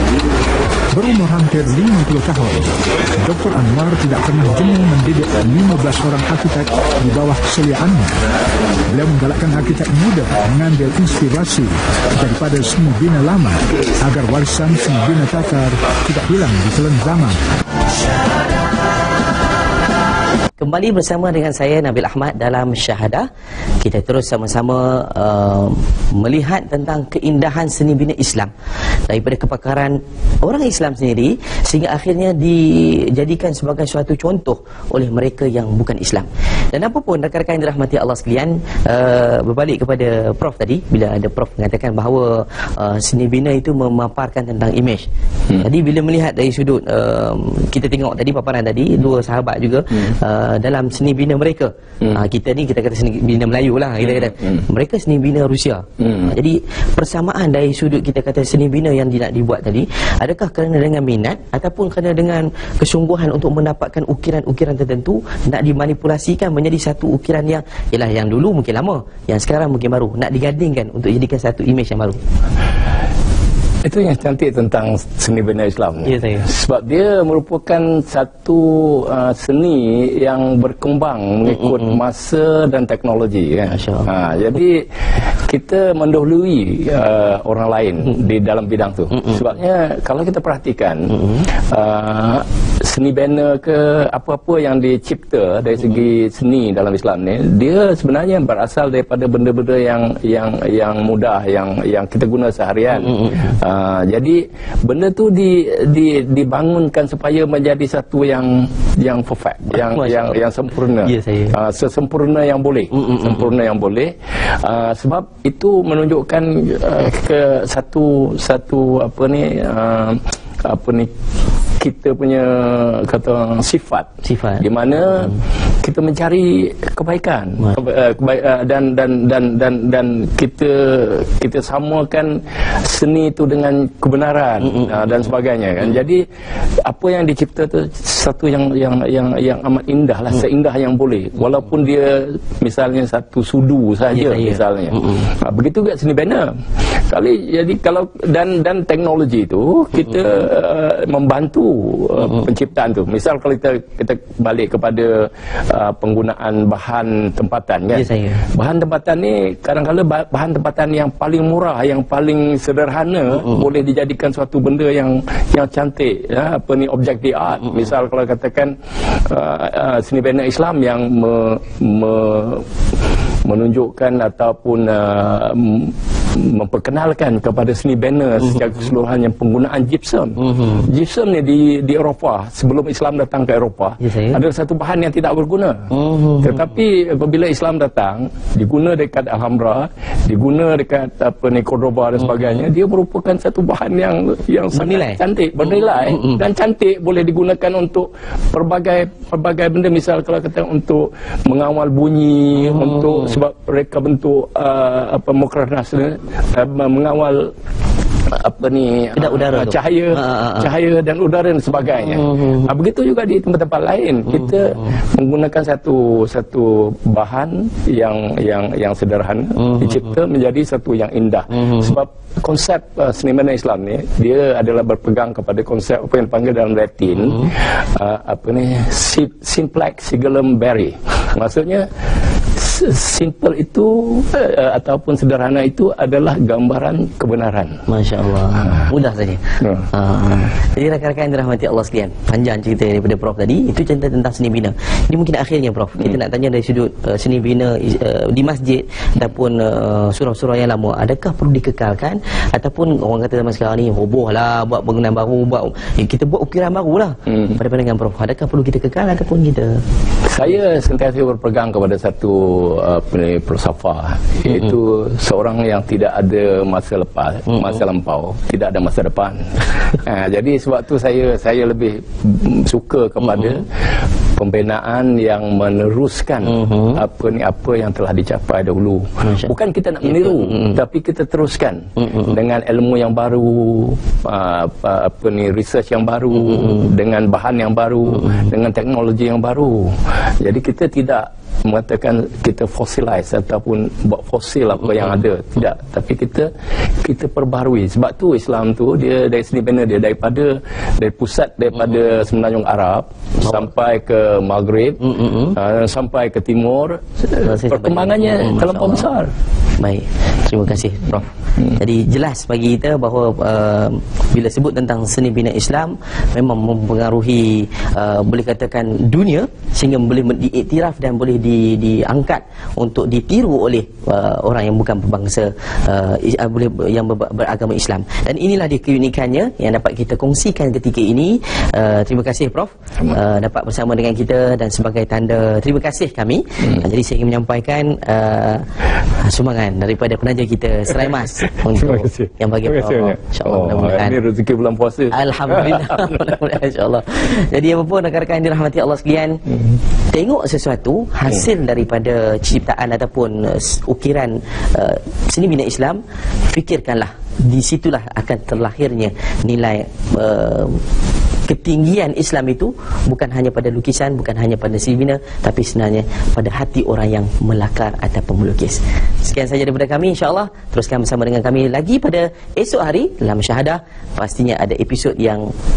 Berumur hampir 50 tahun, Dr. Anwar tidak pernah jemu mendidik 15 orang arkitek di bawah seliaannya. Beliau menggalakkan arkitek muda mengambil inspirasi daripada seni bina lama agar warisan seni bina Tatar tidak hilang di telan zaman. Kembali bersama dengan saya Nabil Ahmad dalam Syahadah. Kita terus sama-sama uh, melihat tentang keindahan seni bina Islam daripada kepakaran orang Islam sendiri sehingga akhirnya dijadikan sebagai suatu contoh oleh mereka yang bukan Islam. Dan apapun rakan-rakan yang dirahmati Allah sekalian, uh, berbalik kepada Prof tadi bila ada Prof mengatakan bahawa uh, seni bina itu memaparkan tentang image. Hmm. Jadi bila melihat dari sudut uh, kita tengok tadi paparan tadi dua sahabat juga hmm. uh, dalam seni bina mereka. Hmm. Uh, kita ni kita kata seni bina Melayu lah kita kata. Hmm. Mereka seni bina Rusia. Hmm. Uh, jadi persamaan dari sudut kita kata seni bina yang tidak dibuat tadi, adakah kerana dengan minat ataupun kerana dengan kesungguhan untuk mendapatkan ukiran-ukiran tertentu nak dimanipulasikan menjadi satu ukiran yang ialah yang dulu mungkin lama, yang sekarang mungkin baru, nak digandingkan untuk jadikan satu image yang baru. Itu yang cantik tentang seni bina Islam. Ya, saya. Sebab dia merupakan satu uh, seni yang berkembang mengikut mm -mm. masa dan teknologi. Kan? Ha, jadi kita mendahului uh, orang lain mm -mm. di dalam bidang tu. Mm -mm. Sebabnya kalau kita perhatikan mm -mm. Uh, seni bina ke apa-apa yang dicipta dari segi mm -mm. seni dalam Islam ni, dia sebenarnya berasal daripada benda-benda yang yang yang mudah yang yang kita guna seharian. Uh, jadi benda tu di, di dibangunkan supaya menjadi satu yang yang perfect, yang Masya yang Allah. yang sempurna. Ya, saya. Uh, sesempurna yang boleh. Mm, mm, mm, sempurna yang boleh. Uh, sebab itu menunjukkan uh, ke satu satu apa ni uh, apa ni kita punya kata sifat sifat di mana hmm. kita mencari kebaikan Keba, uh, uh, dan dan dan dan dan kita kita samakan seni itu dengan kebenaran hmm. uh, dan sebagainya kan hmm. jadi apa yang dicipta tu satu yang yang yang yang amat indah lah hmm. seindah yang boleh walaupun dia misalnya satu sudu saja ya, misalnya hmm. uh, begitu juga seni bina kali jadi kalau dan dan teknologi itu kita uh, membantu uh, penciptaan tu. Misal kalau kita kita balik kepada uh, penggunaan bahan tempatan kan. Ya, saya. Bahan tempatan ni kadang-kadang ba- bahan tempatan yang paling murah, yang paling sederhana uh-uh. boleh dijadikan suatu benda yang yang cantik ya, apa ni objek di art. Uh-uh. Misal kalau katakan uh, uh, seni bina Islam yang me, me, menunjukkan ataupun uh, memperkenalkan kepada seni banner uh-huh. secara keseluruhan yang penggunaan gypsum. Uh-huh. Gypsum ni di di Eropah sebelum Islam datang ke Eropah Ya, saya. adalah satu bahan yang tidak berguna. Uh-huh. Tetapi apabila Islam datang, diguna dekat Alhambra, diguna dekat apa ni Cordoba dan sebagainya, dia merupakan satu bahan yang yang Bernilai. sangat cantik, bernilai Mm-mm. dan cantik boleh digunakan untuk pelbagai pelbagai benda misal kalau kata untuk mengawal bunyi, untuk sebab mereka bentuk uh, apa mukrnas uh, mengawal apa ni Kedap udara tu. cahaya Ah, ah, ah. cahaya dan udara dan sebagainya. Hmm. Ah, begitu juga di tempat-tempat lain kita menggunakan satu satu bahan yang yang yang sederhana Hmm. dicipta menjadi satu yang indah. Sebab konsep uh, seniman Islam ni dia adalah berpegang kepada konsep apa yang dipanggil dalam Latin Hmm. uh, apa ni si- simplex sigillum berry. Maksudnya simple itu uh, ataupun sederhana itu adalah gambaran kebenaran. Masya Allah Mudah saja. Hmm. ha. Jadi rakan-rakan yang dirahmati Allah sekalian Panjang cerita daripada Prof tadi Itu cerita tentang seni bina. Ini mungkin akhirnya Prof. Kita nak tanya dari sudut uh, seni bina uh, Di masjid Ataupun uh, surau-surau yang lama Adakah perlu dikekalkan? Ataupun orang kata zaman sekarang ni Roboh lah Buat bangunan baru buat eh, Kita buat ukiran baru lah. Hmm. Pada pandangan Prof Adakah perlu kita kekal Ataupun kita? Saya sentiasa berpegang kepada satu uh, apa ni falsafah iaitu seorang yang tidak ada masa lepas, masa lampau, tidak ada masa depan. ha, jadi sebab tu saya saya lebih suka kepada pembinaan yang meneruskan apa ni apa yang telah dicapai dahulu. Masya- Bukan kita nak meniru, tapi kita teruskan dengan ilmu yang baru, uh, apa, apa ni research yang baru, dengan bahan yang baru, dengan teknologi yang baru. Jadi kita tidak mengatakan kita fossilize ataupun buat fosil apa yang ada. Tidak. Tapi kita kita perbaharui sebab tu Islam tu dia dari sini bina dia? Daripada dari pusat daripada semenanjung Arab sampai ke Maghrib uh, sampai ke timur. Masih perkembangannya terlampau besar Baik, terima kasih Prof. Hmm. Jadi jelas bagi kita bahawa uh, bila sebut tentang seni bina Islam memang mempengaruhi uh, boleh katakan dunia sehingga boleh diiktiraf dan boleh di, diangkat untuk ditiru oleh uh, orang yang bukan berbangsa uh, uh, boleh yang ber, beragama Islam. Dan inilah dia keunikannya yang dapat kita kongsikan ketika ini. Uh, terima kasih Prof uh, dapat bersama dengan kita dan sebagai tanda terima kasih kami. Hmm. Uh, jadi saya ingin menyampaikan uh, sumbangan daripada penaja kita Serai Mas. Untuk yang bagi Terima banyak. InsyaAllah Oh, mudah-mudahan. ini rezeki bulan puasa. Alhamdulillah Mudah-mudahan insyaAllah. Jadi apa pun rakan-rakan yang dirahmati Allah sekalian Tengok sesuatu Hasil daripada ciptaan Ataupun uh, ukiran uh, Seni bina Islam Fikirkanlah. Di situlah akan terlahirnya Nilai uh, Ketinggian Islam itu Bukan hanya pada lukisan Bukan hanya pada seni bina Tapi sebenarnya Pada hati orang yang melakar Ataupun melukis Sekian saja daripada kami InsyaAllah. Teruskan bersama dengan kami Lagi pada esok hari Dalam syahadah. Pastinya ada episod yang